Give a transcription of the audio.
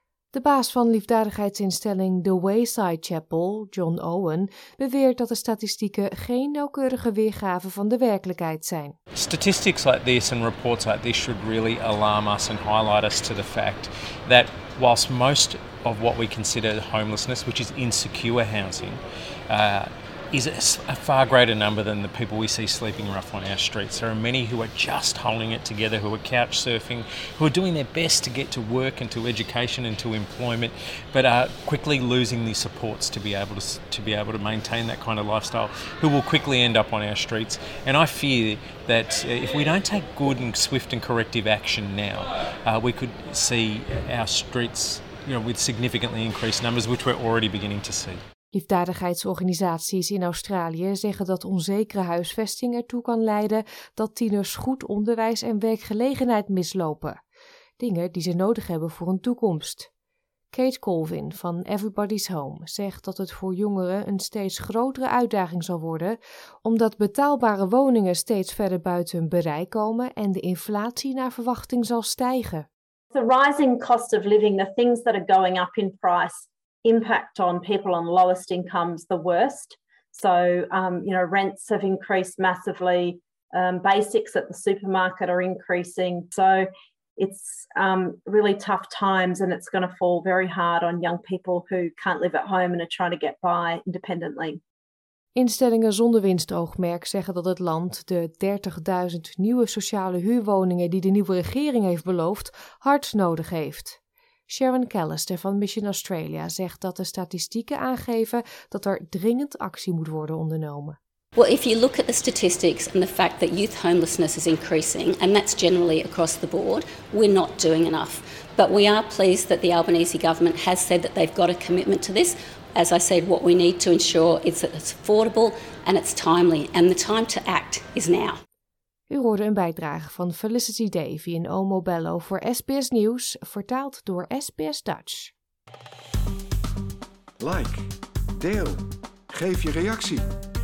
De baas van liefdadigheidsinstelling The Wayside Chapel, John Owen, beweert dat de statistieken geen nauwkeurige weergave van de werkelijkheid zijn. Statistics like this and reports like this should really alarm us and highlight us to the fact that whilst most of what we consider homelessness, which is insecure housing, uh, is a far greater number than the people we see sleeping rough on our streets. There are many who are just holding it together, who are couch surfing, who are doing their best to get to work and to education and to employment, but are quickly losing the supports to be able to to be able to maintain that kind of lifestyle. Who will quickly end up on our streets. And I fear that uh, if we don't take good and swift and corrective action now, uh, we could see our streets, you know, with significantly increased numbers, which we're already beginning to see. Liefdadigheidsorganisaties in Australië zeggen dat onzekere huisvesting ertoe kan leiden dat tieners goed onderwijs en werkgelegenheid mislopen. Dingen die ze nodig hebben voor een toekomst. Kate Colvin van Everybody's Home zegt dat het voor jongeren een steeds grotere uitdaging zal worden, omdat betaalbare woningen steeds verder buiten hun bereik komen en de inflatie naar verwachting zal stijgen. The rising cost of living, the things that are going up in price, impact on people on lowest incomes the worst. So, um, you know, rents have increased massively. Um, basics at the supermarket are increasing. So, it's um, really tough times, and it's going to fall very hard on young people who can't live at home and are trying to get by independently. Instellingen zonder winstoogmerk zeggen dat het land de 30.000 nieuwe sociale huurwoningen die de nieuwe regering heeft beloofd hard nodig heeft. Sharon Callister van Mission Australia zegt dat de statistieken aangeven dat er dringend actie moet worden ondernomen. Well, if you look at the statistics and the fact that youth homelessness is increasing, and that's generally across the board, we're not doing enough. But we are pleased that the Albanese government has said that they've got a commitment to this. As I said, what we need to ensure is that it's affordable and it's timely, and the time to act is now. U hoorde een bijdrage van Felicity Davy en Omo Bello voor SBS Nieuws, vertaald door SBS Dutch. Like, deel, geef je reactie.